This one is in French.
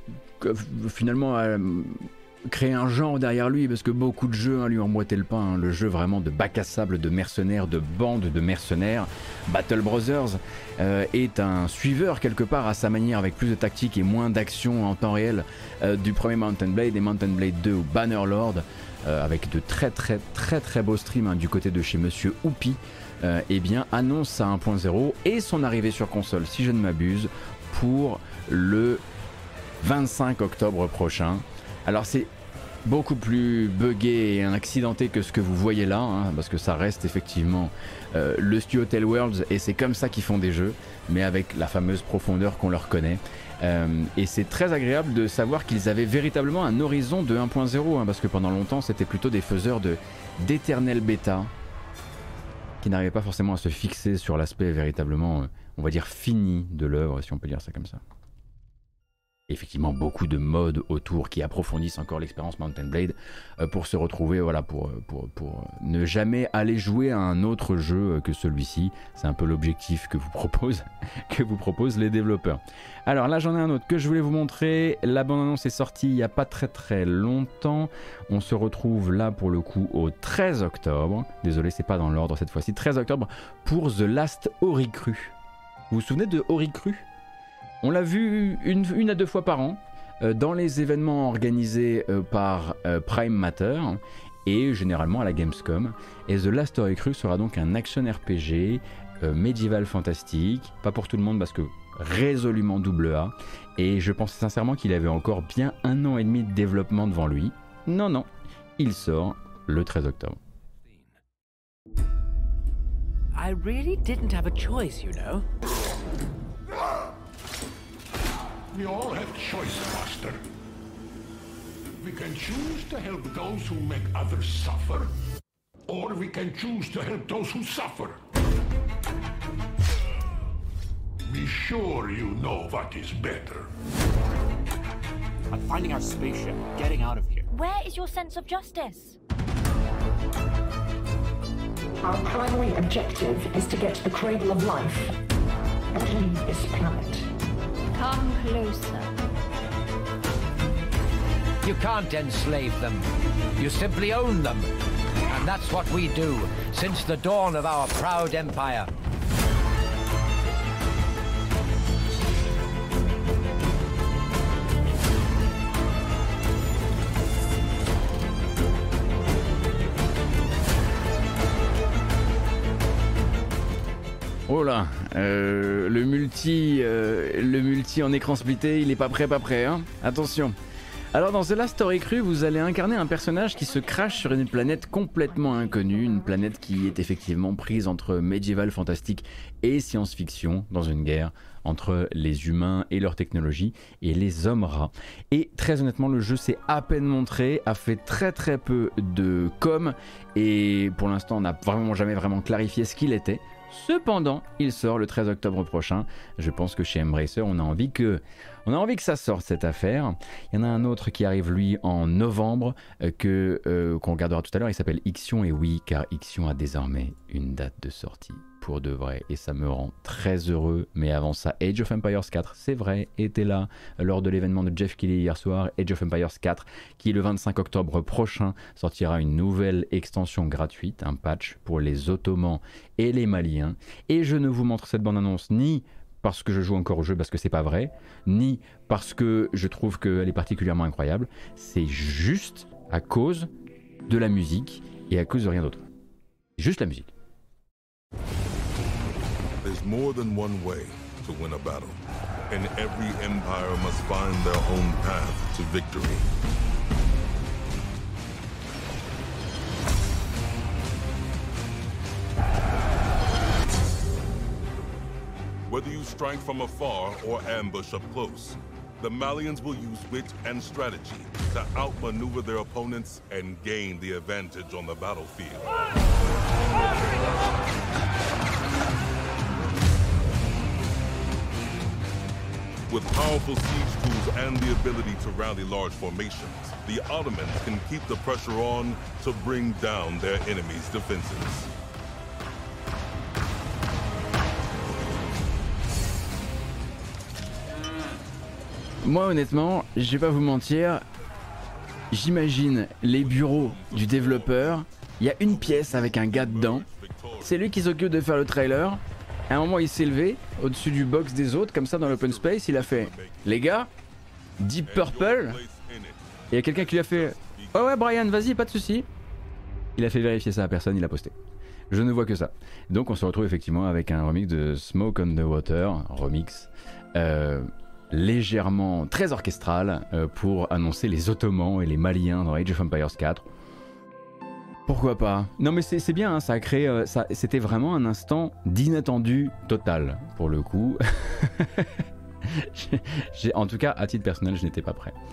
finalement a euh, créé un genre derrière lui? Parce que beaucoup de jeux hein, lui ont emboîté le pain, hein. le jeu vraiment de bac à sable, de mercenaires, de bandes de mercenaires. Battle Brothers euh, est un suiveur quelque part à sa manière avec plus de tactique et moins d'action en temps réel euh, du premier Mountain Blade et Mountain Blade 2 ou Bannerlord euh, avec de très très très très beaux streams hein, du côté de chez Monsieur Oupi euh, eh bien, annonce sa 1.0 et son arrivée sur console, si je ne m'abuse, pour le 25 octobre prochain. Alors c'est beaucoup plus buggé et accidenté que ce que vous voyez là, hein, parce que ça reste effectivement euh, le studio Tell Worlds et c'est comme ça qu'ils font des jeux, mais avec la fameuse profondeur qu'on leur connaît. Euh, et c'est très agréable de savoir qu'ils avaient véritablement un horizon de 1.0, hein, parce que pendant longtemps c'était plutôt des faiseurs de d'éternel bêta, qui n'arrivait pas forcément à se fixer sur l'aspect véritablement, euh, on va dire, fini de l'œuvre, si on peut dire ça comme ça. Effectivement, beaucoup de modes autour qui approfondissent encore l'expérience Mountain Blade euh, pour se retrouver, voilà, pour, euh, pour, ne jamais aller jouer à un autre jeu euh, que celui-ci. C'est un peu l'objectif que vous proposent, que vous proposent les développeurs. Alors là, j'en ai un autre que je voulais vous montrer. La bande-annonce est sortie il n'y a pas très très longtemps. On se retrouve là pour le coup au 13 octobre. Désolé, c'est pas dans l'ordre cette fois-ci. 13 octobre pour The Last Oricru. Vous vous souvenez de Oricru On l'a vu une, à deux fois par an euh, dans les événements organisés euh, par euh, Prime Matter et généralement à la Gamescom. Et The Last Oricru sera donc un action RPG médiéval fantastique. Pas pour tout le monde parce que résolument double A. Et je pensais sincèrement qu'il avait encore bien un an et demi de développement devant lui. Non, non, il sort le 13 octobre. We all have choice, Master. We can choose to help those who make others suffer, or we can choose to help those who suffer. Be sure you know what is better. I'm finding our spaceship, getting out of here. Where is your sense of justice? Our primary objective is to get to the cradle of life and leave this planet. Come closer. You can't enslave them. You simply own them. And that's what we do since the dawn of our proud empire. Oh là, euh, le multi, euh, le multi en écran splitté, il est pas prêt, pas prêt, hein Attention. Alors dans The Last Story Cru, vous allez incarner un personnage qui se crache sur une planète complètement inconnue, une planète qui est effectivement prise entre médiéval fantastique et science-fiction dans une guerre entre les humains et leur technologie et les hommes rats. Et très honnêtement, le jeu s'est à peine montré, a fait très très peu de com et pour l'instant on n'a vraiment jamais vraiment clarifié ce qu'il était. Cependant, il sort le 13 octobre prochain. Je pense que chez Embracer, on a envie que, on a envie que ça sorte cette affaire. Il y en a un autre qui arrive lui en novembre euh, euh, qu'on regardera tout à l'heure. Il s'appelle Ixion et oui, car Ixion a désormais une date de sortie pour de vrai et ça me rend très heureux. Mais avant ça, Age of Empires 4, c'est vrai, était là lors de l'événement de Jeff Keighley hier soir. Age of Empires 4, qui le 25 octobre prochain sortira une nouvelle extension gratuite, un patch pour les Ottomans et les Maliens. Et je ne vous montre cette bande-annonce ni parce que je joue encore au jeu parce que c'est pas vrai, ni parce que je trouve qu'elle est particulièrement incroyable. C'est juste à cause de la musique et à cause de rien d'autre. Juste la musique. There's more than one way to win a battle, and every empire must find their own path to victory. Whether you strike from afar or ambush up close, the Malians will use wit and strategy to outmaneuver their opponents and gain the advantage on the battlefield. With powerful siege tools and the ability to rally large formations, the Ottomans can keep the pressure on to bring down their enemies' defenses. Moi, honnêtement, je vais pas vous mentir, j'imagine les bureaux du développeur. Il y a une pièce avec un gars dedans. C'est lui qui s'occupe de faire le trailer. À un moment, il s'est levé au-dessus du box des autres, comme ça, dans l'open space. Il a fait Les gars, Deep Purple. Et il y a quelqu'un qui lui a fait Ouais, ouais, Brian, vas-y, pas de souci. Il a fait vérifier ça à personne, il a posté. Je ne vois que ça. Donc, on se retrouve effectivement avec un remix de Smoke on the Water, remix. euh, légèrement très orchestral euh, pour annoncer les Ottomans et les Maliens dans Age of Empires 4. Pourquoi pas? Non mais c'est bien, hein, euh, ça, c'était vraiment un instant d'inattendu total pour le coup. En tout cas, à titre personnel, je n'étais pas prêt.